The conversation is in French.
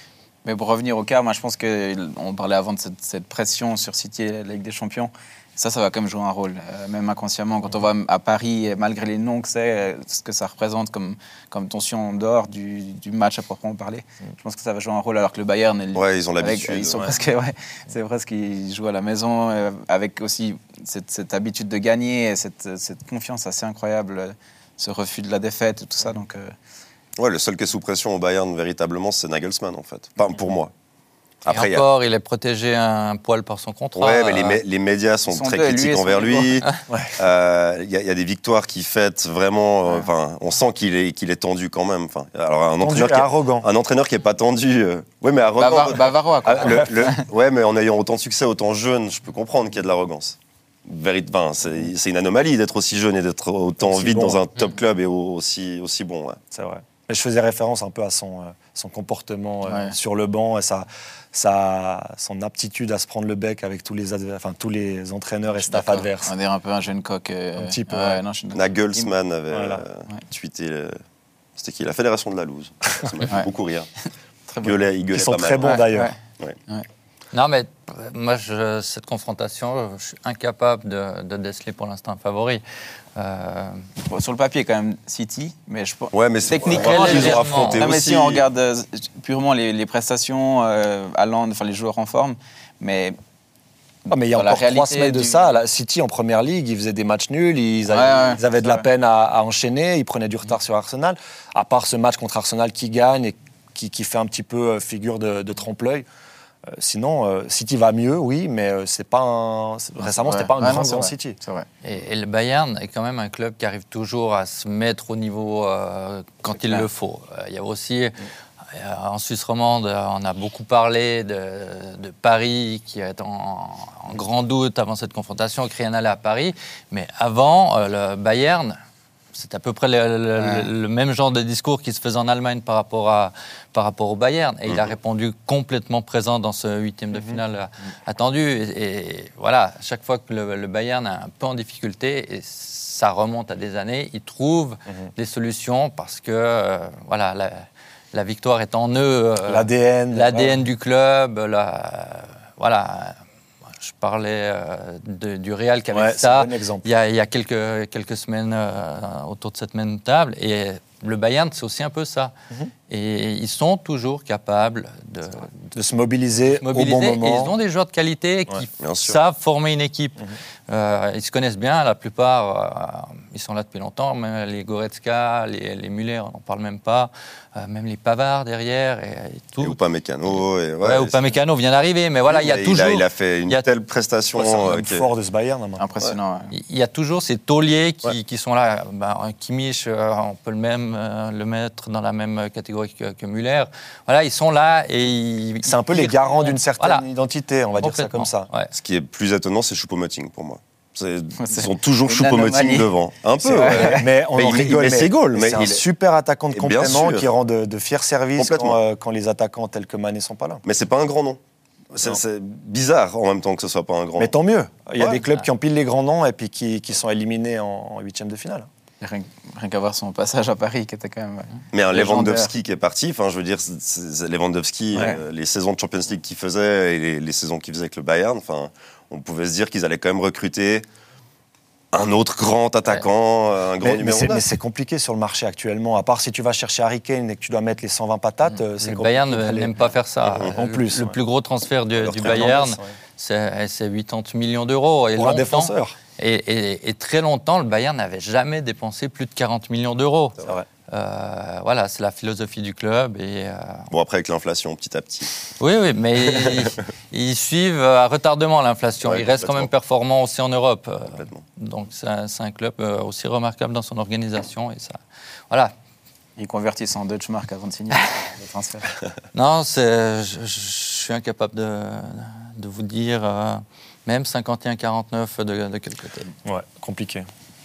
Mais pour revenir au cas, moi je pense qu'on parlait avant de cette, cette pression sur City et la Ligue des Champions. Ça, ça va quand même jouer un rôle, euh, même inconsciemment. Quand on va à Paris, et malgré les noms que c'est, euh, ce que ça représente comme, comme tension en dehors du, du match à proprement parler, Mm. je pense que ça va jouer un rôle. Alors que le Bayern, et le- Ouais, ils ont avec- euh, l'habitude. ils sont ouais. presque, ouais, c'est presque qu'ils jouent à la maison, euh, avec aussi cette, cette habitude de gagner, et cette, cette confiance assez incroyable, euh, ce refus de la défaite, et tout ça. Donc, euh, Ouais, le seul qui est sous pression au Bayern, véritablement, c'est Nagelsmann, en fait. Enfin, pour moi. Après, il et y a- encore, il est protégé un poil par son contrat. Ouais, mais les, Euh, mé- les médias sont, ah, ils sont très deux, lui et critiques son envers rival. lui. Ouais. Euh, Il y, a- il y a des victoires qui fêtent vraiment. euh, Ouais. Enfin, on sent qu'il est, qu'il est tendu quand même. Enfin, alors un Tendu entraîneur, et qui est, arrogant. un entraîneur qui est pas tendu. euh, ouais, mais arrogant. Bavaro, Bavaro à Ah, quoi le- le- ouais, mais en ayant autant de succès, autant jeune, je peux comprendre qu'il y a de l'arrogance. Vérit- ben, c'est c'est une anomalie d'être aussi jeune et d'être autant Aussi vite bon. dans hein. un Mm. top club et au- aussi, aussi bon. ouais. C'est vrai. Et je faisais référence un peu à son, euh, son comportement euh, Ouais. sur le banc et sa, sa, son aptitude à se prendre le bec avec tous les, adver- enfin, tous les entraîneurs et staff D'accord. adverses. On dirait un peu un jeune coq. euh, Un petit peu, ouais. non, je suis d'accord. Nagelsmann avait Voilà. euh, Ouais. tweeté. euh, C'était qui La Fédération de la Loose. Ça m'a fait Ouais. beaucoup rire. Très bon. Gueulait, il gueulait Qui sont pas très mal. bons Ouais, d'ailleurs. Non, mais euh, moi, je- cette confrontation, je suis incapable de, de déceler pour l'instant un favori. Euh, Bon, sur le papier, quand même, City, mais je pense. Ouais, mais c'est Techniquement, on va voir qu'ils ont légèrement. affronté Non, mais aussi. si on regarde euh, purement les, les prestations, euh, Haaland, enfin les joueurs en forme, mais. Ah, mais il y a dans la encore trois réalité semaines de du- ça. La City en première ligue, ils faisaient des matchs nuls, ils avaient, Ouais, ouais, ils avaient de c'est la vrai. peine à, à enchaîner, ils prenaient du retard sur Arsenal. À part ce match contre Arsenal qui gagne et qui, qui fait un petit peu euh, figure de, de trompe-l'œil. Euh, sinon, euh, City va mieux, oui, mais euh, c'est pas un- c'est- récemment, Ouais. c'était pas un Ouais, non, grand, c'est grand vrai. City. C'est vrai. et, et le Bayern est quand même un club qui arrive toujours à se mettre au niveau euh, quand il clair. le faut. Euh, Il y a aussi, euh, en Suisse romande, euh, on a beaucoup parlé de, de Paris qui est en, en grand doute avant cette confrontation, qui rien n'allait à Paris. Mais avant, euh, le Bayern. C'est à peu près le, le- Ouais. le- le même genre de discours qui se faisait en Allemagne par rapport, à, par rapport au Bayern. Et il a Mhm. répondu complètement présent dans ce huitième de finale euh, attendu. Et, et voilà, à chaque fois que le, le Bayern est un peu en difficulté, et ça remonte à des années, ils trouvent Mhm. des solutions parce que euh, voilà, la, la victoire est en eux. euh, L'ADN. L'ADN du club, la, voilà. Je parlais euh, de- du Real qui avait Ouais, c'est ça un bon exemple. il y a, il y a quelques, quelques semaines euh, autour de cette même table. Et le Bayern, c'est aussi un peu ça. Et ils sont toujours capables de, de de se mobiliser, se mobiliser. au bon Et moment. ils ont des joueurs de qualité qui bien sûr. savent former une équipe. Euh, ils se connaissent bien, la plupart, euh, ils sont là depuis longtemps. Même les Goretzka, les, les Müller, on n'en parle même pas. Euh, même les Pavard derrière et, et tout. Et ou pas mécano. Et, Ouais, ou pas Mécano vient d'arriver, mais voilà, il y a il toujours, Il a fait une il y a- telle prestation. Ouais, c'est un euh, homme que- fort de ce Bayern. hein, maintenant. Impressionnant. ouais. il y a toujours ces tauliers qui, Ouais. qui sont là. Ben, un Kimmich, euh, on peut le même euh, le mettre dans la même catégorie que, que Müller. Voilà, ils sont là et ils- C'est un peu ils les tirent. garants d'une certaine Voilà, identité, on va dire ça comme ça. complètement, ouais. Ce qui est plus étonnant, c'est Choupo-Moting pour moi. C'est- Ils C'est sont toujours une Choupo-Moting anomalie. devant. Un C'est peu. vrai, ouais. Mais on Mais en il- il rigole, met mais ses goals, mais c'est un il est- super attaquant de Et bien complément sûr. qui rend de, de fiers services Complètement. quand, euh, quand les attaquants tels que Mané sont pas là. Mais c'est pas un grand nom. C'est Non. c'est bizarre en même temps que ce soit pas un grand Mais nom. tant mieux. Il y a Ouais. des clubs qui empilent les grands noms et puis qui, qui sont éliminés en- en huitième de finale. Rien, rien qu'à voir son passage à Paris, qui était quand même. euh, Mais un Légendaire. Lewandowski qui est parti, enfin, je veux dire, c'est- c'est- Lewandowski, Ouais. euh, les saisons de Champions League qu'il faisait et les, les saisons qu'il faisait avec le Bayern, enfin, on pouvait se dire qu'ils allaient quand même recruter un autre grand attaquant, euh, un grand Mais, mais numéro c'est- mais 9. c'est compliqué sur le marché actuellement. À part si tu vas chercher Harry Kane et que tu dois mettre les 120 patates, euh, c'est Mmh. Le compliqué Bayern d'aller- n'aime pas faire ça. En Le- plus, Le, ouais. plus gros transfert du, Leur du très Bayern, tendance, ouais. c'est c'est 80 millions d'euros. Et pour un longtemps- défenseur. Et, et- et très longtemps, le Bayern n'avait jamais dépensé plus de 40 millions d'euros. C'est vrai. Euh, voilà, c'est la philosophie du club. Et, euh, Bon, après, avec l'inflation, petit à petit. Oui, oui, mais ils, ils suivent euh, à retardement l'inflation. Ouais, ils restent quand complètement. même performants aussi en Europe. Euh, Complètement. Donc c'est un, c'est un club euh, aussi remarquable dans son organisation. Et ça, voilà. Ils convertissent en Deutschmark avant de signer le transfert. Non, c'est- je, je- je suis incapable de, de vous dire euh, même 51-49 de, de quel côté. Ouais, compliqué. euh,